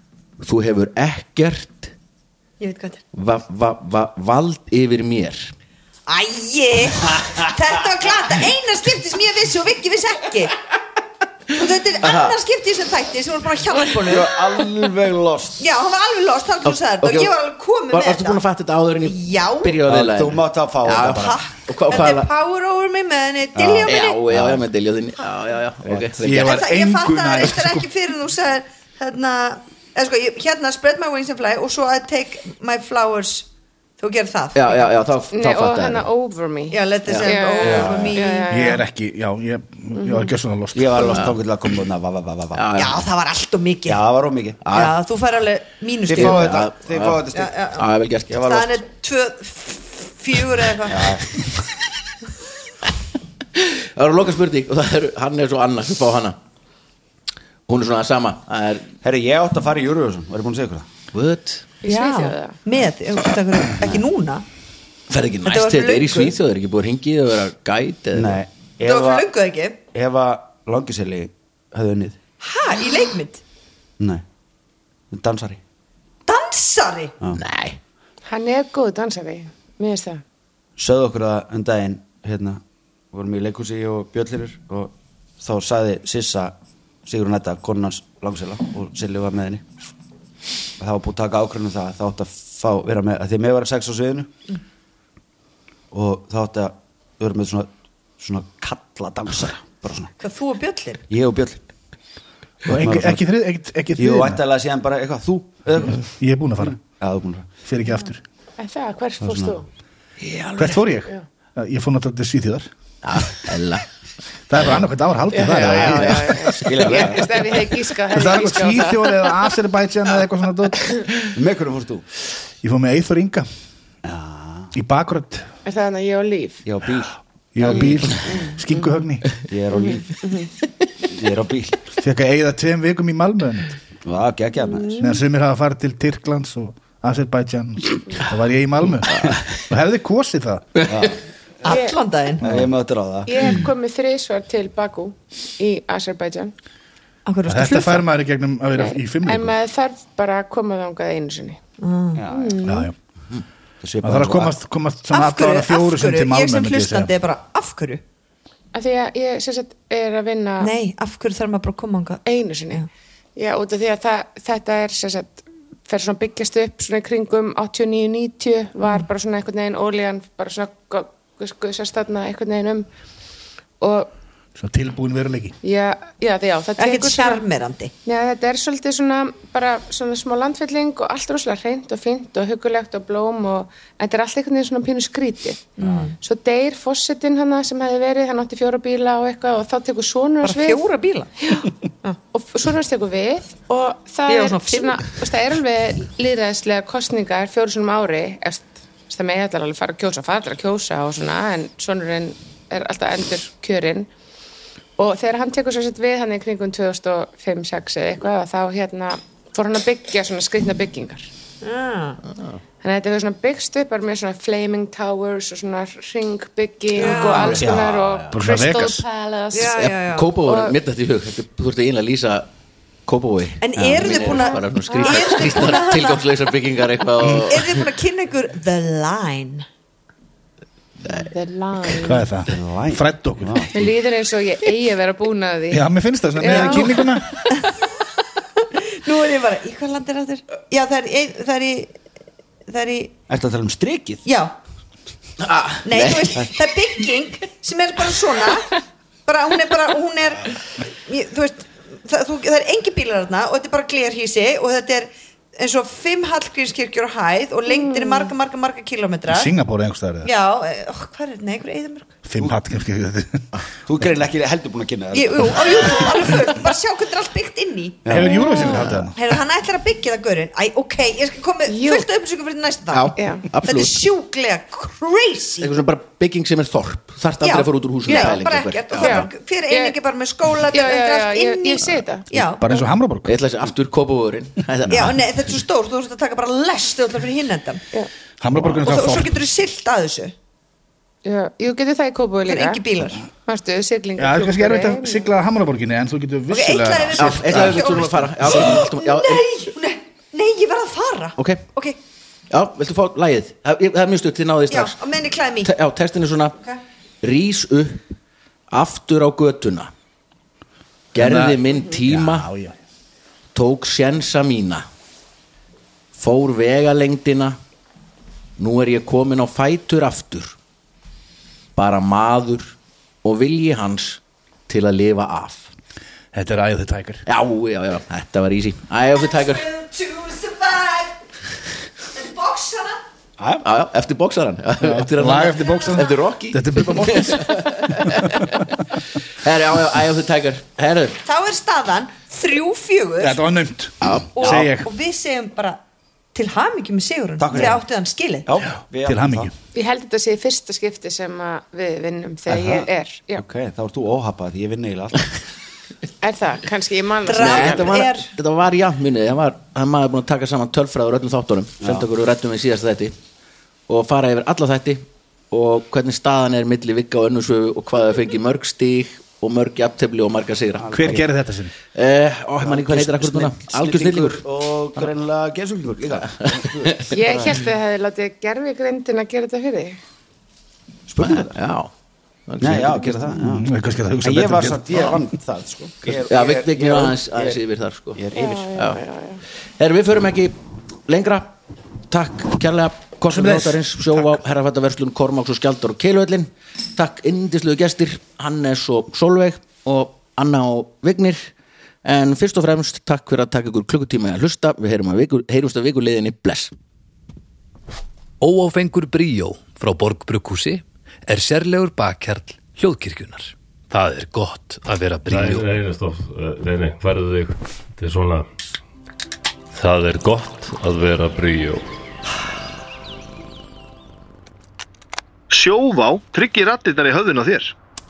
Þú hefur ekkert Ég veit hvað þetta er va, va, va, vald yfir mér Æi, þetta var klata eina skipti sem ég vissi og Viki vissi ekki og þetta er annar skipti sem þætti sem var bara hjálpunum alveg lost já, hann var alveg lost, hann þú sagði þetta og ég var alveg var, komið með Varstu búin að þetta fatta þetta áður en ég Já. byrjaði að viðlaði þú mátt að fá þetta bara takk, Og hvað- og þetta hvað er er- power over mig með henni dilja á Já, minni já, já, með dilja þinn Já, já, já, ok vel Ég gert. var En það- ég engu fatt að nær, það reyndar sko. ekki fyrir en þú sagði hérna, eða sko, ég- hérna spread my wings and fly og svo I take my flowers þú gerir það Já, já, já, þá, þá Nei, og fatta hérna þetta over me. já, let this Já, já, end já, over me já, já, já. Mhm. Ég er ekki, já, ég, ég var ekki svona lost ég var lost þá getur að koma na, va, va, va, va, va. já, það var allt og mikið já, það var ómikið Já, þú fær alveg þið mínustíð fáið þetta þið fáið þetta stið Já, já, vel gert Staðan er tvö, fjögur eða eitthvað Það eru loka spurning og það eru, hann er svo annars Fá hana Hún er svona það sama Það er, herri, ég átt að fara í Eurovision var ég búin að segja ykkur það what? Í Svíþjóð, eða? með, ef þú ert að hverju- ekki núna Ferð ekki var næst fyrir þetta er í löngu. Svíþjóð Er ekki búið að hringið og vera gæt eða- Nei, það var fyrir ef löngu ekki að, að langiseli hefði unnið ha, í leikmynd, Nei, dansari dansari Nei Hann er góð dansari, mér finnst það. Söðu okkur það um daginn hérna, vorum í leikhúsi og bjöllirur og þá saði Sissa Sigrun Edda, konans langsela og Silli var með henni það var búið að taka ákvörðunum það þá átti að fá, vera með, að því að mér var að sex á sviðinu og þá átti að vera með svona, svona kalla dansara bara svona, Hvað þú og Bjöllin? ég og Björn Og ekki, ekki þrið, ekki, ekki Jú, þrið ættalega síðan bara eitthvað, þú eða eitthvað. Ég er búin að fara, Já, þú er búin að fyrir ekki aftur En það, hvers fórst þú? Hvert fór ég? Ég fór náttúrulega til Svíþjóðar Ah, Ella Það er bara annað hvert ár haldið það er- já, já. Skilja Ég það. veist ef ég hefði gískað Það er hefði eitthvað ég gískað á það. Svíþjóð eða Azerbaijan eða eitthvað svona dót. Með hvernig fórst þú? Ég fór með Eithor Inga Í bakrönd Er það þannig að ég á líf? Ég á bíl, Ég á bíl, skinguhögni ég er á líf Ég er á bíl Fekk að eigða tveim vikum í Malmönd Það er geggjað með þess Meðan sumir hafa farið til Tyrklands og Azerbaijan Það var ég í Malmö Og hefði kosið það Allan daginn? Ég möttur á það Ég hef komið þrísvar til Bakú í Azerbaijan Af hverju varstu að Þetta flugfara? fær maður í gegnum að vera í fimm en vikum maður þarf bara að koma þangað einu sinni Já, já. Já, já. Það sé Það þarf bara að svo komast, komast svona Af allra hverju, ára fjóru af sem til hverju, ég Malmö sem myndi ég segja. hlustandi er bara af hverju, af því að ég sem sagt er að vinna nei, af hverju þarf maður bara að koma anga einu sinni já, út af því að það, þetta er sem sagt fer svona að byggjast upp svona í kringum 89-90 var bara svona einhvern veginn ólíðan bara svona guðsast þarna einhvern veginn um og Svona tilbúin veruleiki já, já, það, já það ekkert tekur svona- sjarmerandi Já, þetta er svolítið svona bara svona smá landfylling og allt rosalega hreint og fínt og hugulegt og blóm og en þetta er allt einhvern veginn svona pínu skrítið. Mm. Svo deyr fósitinn hana sem hefði verið, hann átti fjóra bíla og eitthvað og þá tekur sonur bara hans við fjóra bíla og f- sonur hans tekur við og það Ég var er svona fimm. svona, og það er alveg líðræðislega kostningar fjóru sinum ári, eftir það með ég ætla alveg að fara að kjósa, fara allir að kjósa og svona en sonurinn er alltaf endur kjörinn og þegar hann tekur svo sett við hann í kringum 2005-06 eða eitthvað þá hérna fór hann að byggja svona skrittna byggingar þannig að þetta hefur svona byggst upp bara með svona flaming towers og svona ringbygging og alls konar og Bara svona crystal Vegas. palace Já, já, já. Kópavói, mér dætti í hug þetta- Þú ert eiginlega að lýsa Kópavói En eru þið búin að- Bara svona Eru þið skrýta- búin skrýtnar að- tilgangslausar byggingar eitthvað og- er þið búin að kynna ykkur The Line the line Hvað er það? Frætt okkur Mér líður eins og ég eigi að vera búin að því. Já, mér finnst það svona með Já. kynninguna nú er ég bara, í hvað land er aftur já, það er, í- það er í það er í, Ertu að tala um strikið? já nei, þú veist, það er bygging sem er bara svona bara, hún er bara, hún er ég- þú veist, það, þú, það er engin bílar þarna og þetta er bara glerhísi og þetta er eins og fimm hallgrímskirkjur á hæð og lengdin er marga, marga, marga kilometra Singapore einhverstaðar eða já, oh, hvað er, nei, einhver eðamörk Fimm hatt kannski Hefur Þú er greinlega ekki heldur búin að kynna það Ég- Jú, á YouTube, alveg fullt, bara sjá hvernig er allt byggt inn í Eurovision haldið hann? Heyrðu, hann ætlar að byggja það gaurinn Æ, ok, ég skal koma með Jú. fullt af upplýsingum fyrir næsta dag Já. Þetta er Absolutt. sjúklega crazy Eitthvað svona bara bygging sem er þorp Þarft aldrei að fara út úr húsinu Já, pæling bara einhver. ekkert Og Já. það er Hver einingi bara með skóla Já, þetta já, er já, allt ég- inn í- ég sé þetta. Já, Bara eins og Hamraborg Ég ætla að segja aftur Kópavóurinn já nei, þetta er svo stór, þú þurft að taka bara lest Þú ætlar fyrir hinn endan Hamraborg er Og það þó- svo þorp getur þú silt að þessu Já, jú, getur það í Kópúi Það líka. er engin bílar Marstu, siglingar. Já, það er kannski erfitt að sigla að Hamraborginni en þú getur Ok, vissulega eitt Já, eitt lag við þurfum að fara. Já, ok, haltum- já, en- Nei, nei, nei, ég verð að fara Ok. Ok, Já, viltu fá lagið? Það, ég- það er mjög stutt, þið náðið já, strax og menni klæði Te- Já, textin er svona Ok. Rís upp aftur á götuna Gerði Þannig að- minn tíma Já, já Tók sjensa mína Fór vegalengdina Nú er ég komin á fætur aftur Bara maður og vilji hans til að lifa af Þetta er æðið tækir Já, já, já, þetta var easy Æ, of the tiger Já, To survive En boxana já, eftir bóksarann Eftir að- Lag eftir bóksarann. Eftir Rocky Þetta er Bubba Mortens Herri, já, já, Æ, of the tiger Herri, Þá er staðan þrjú fjögur Þetta var nömt og, Segja ég og við segjum bara til hamingjum með sigurinn Takk fyrir. Þið áttu þann skilið Já, við Til áttum hamingju það. Ég held þetta sé í fyrsta skipti sem að við vinnum þegar ég er. Já, Ok, þá ert þú óhappað, ég vinn eiginlega allt er það, kannski ég manna. Drag- Nei, þetta var, er- þetta var jafnmunið það var, það maður búin að taka saman tölfræður öllum þáttunum sem okkur við rættum við síðast þætti og fara yfir alla þætti og hvernig staðan er milli vikka og önnusöfu og hvað það fengi mörg stíg og mörg jafntefli og marga sigra Hver gerði þetta sinni? Eh, ó, manni, hvað heitir akkur núna? Algjör snillingur Og greinlega geðsuglingur líka Ég held að það hefði látið gerfi grindin að gera þetta fyrir. því. Spurning Já, Nei, já, gera það já. Mm, kannski að það hugsa En ég betur var um samt, ég vann það sko. ég, er- Já, ég er- við ég byggjum er- aðeins, ég aðeins er- yfir þar sko Ég er yfir Já. Herra, við förum ekki lengra Takk kærlega Kostum Sömuleiðis. Rótarins, Sjóvá, Herrafættaverslun, Kormáks og Skjaldur og Keilöðlin Takk indisluðu gestir, Hannes og Solveig og Anna og Vignir En fyrst og fremst takk fyrir að taka ykkur klukkutíma í að hlusta Við heyrum að viku, heyrumst að vikuleiðinni, bless Óáfengur bríó frá Borgbrukkúsi er sérlegur bakkjarl hljóðkirkjunar. Það er gott að vera Nei, bríó. nei, nei, stopp, Eh, nei, nei, færðu þig Þetta er svona Það er gott að vera bríó Sjóvá tryggir rattirnar í höfðun á þér.